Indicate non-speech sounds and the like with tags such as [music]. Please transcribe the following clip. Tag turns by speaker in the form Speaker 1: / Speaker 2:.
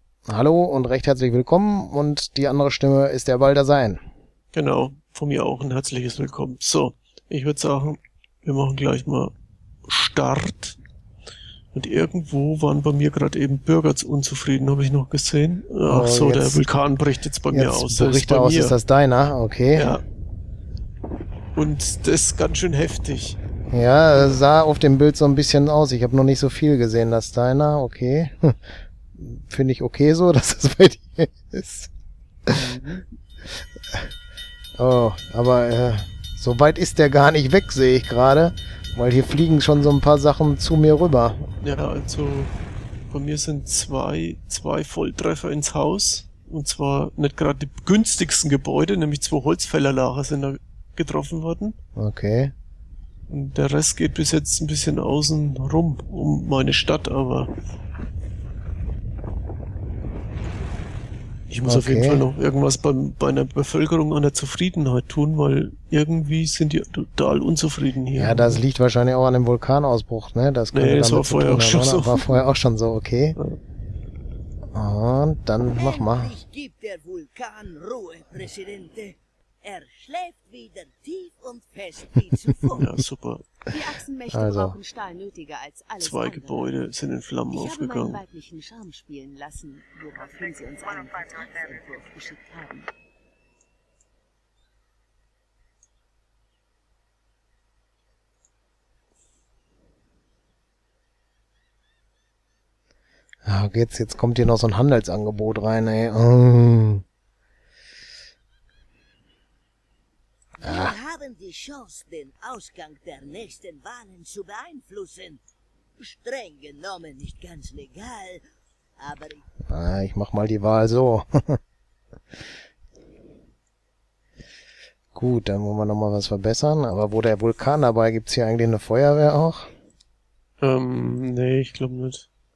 Speaker 1: Hallo und recht herzlich willkommen und die andere Stimme ist der Baldasein.
Speaker 2: Genau, von mir auch ein herzliches Willkommen. So, ich würde sagen, wir machen gleich mal Start. Und irgendwo waren bei mir gerade eben Bürger unzufrieden, habe ich noch gesehen. Ach
Speaker 1: Oh,
Speaker 2: so, der
Speaker 1: jetzt-
Speaker 2: Vulkan bricht jetzt bei mir
Speaker 1: Jetzt
Speaker 2: aus. Der bei
Speaker 1: aus,
Speaker 2: mir.
Speaker 1: ist das deiner? Okay.
Speaker 2: Ja. Und das ist ganz schön heftig.
Speaker 1: Ja, sah auf dem Bild so ein bisschen aus. Ich habe noch nicht so viel gesehen, das deiner. Okay. [laughs] Finde ich okay so, [laughs] dass das bei dir ist. Oh, aber äh, so weit ist der gar nicht weg, sehe ich gerade. Weil hier fliegen schon so ein paar Sachen zu mir rüber.
Speaker 2: Ja, also bei mir sind zwei, zwei Volltreffer ins Haus. Und zwar nicht gerade die günstigsten Gebäude, nämlich zwei Holzfällerlager sind da getroffen worden.
Speaker 1: Okay.
Speaker 2: Und der Rest geht bis jetzt ein bisschen außen rum um meine Stadt, aber ich muss auf jeden
Speaker 1: Okay.
Speaker 2: Fall noch irgendwas beim, bei einer Bevölkerung an der Zufriedenheit tun, weil irgendwie sind die total unzufrieden hier.
Speaker 1: Ja, das liegt wahrscheinlich auch an dem Vulkanausbruch, ne? Das könnte
Speaker 2: Nee, das
Speaker 1: damit
Speaker 2: war vorher auch schon
Speaker 1: oder?
Speaker 2: so.
Speaker 1: War vorher auch schon so, okay. Und dann mach mal.
Speaker 3: Endlich gibt der Vulkan Ruhe, Präsidente. Er schläft wieder tief und fest wie [laughs] zuvor.
Speaker 2: Ja, super.
Speaker 4: Die Achsenmächte
Speaker 1: Also.
Speaker 4: brauchen Stahl nötiger als alles
Speaker 2: Zwei
Speaker 4: andere.
Speaker 2: Gebäude sind in Flammen
Speaker 4: Ich habe meinen
Speaker 2: aufgegangen.
Speaker 4: weiblichen Charme spielen lassen, woraufhin sie uns einen Vertragsentwurf geschickt haben.
Speaker 1: Ja, jetzt, jetzt kommt hier noch so ein Handelsangebot rein, ey. Oh.
Speaker 3: Wir haben die Chance, den Ausgang der nächsten Wahlen zu beeinflussen. Streng genommen nicht ganz legal, aber ich
Speaker 1: Ah, ich mach mal die Wahl so. [laughs] Gut, dann wollen wir noch mal was verbessern. Aber wo der Vulkan dabei, gibt's hier eigentlich eine Feuerwehr auch?
Speaker 2: Ähm, nee, ich glaube nicht.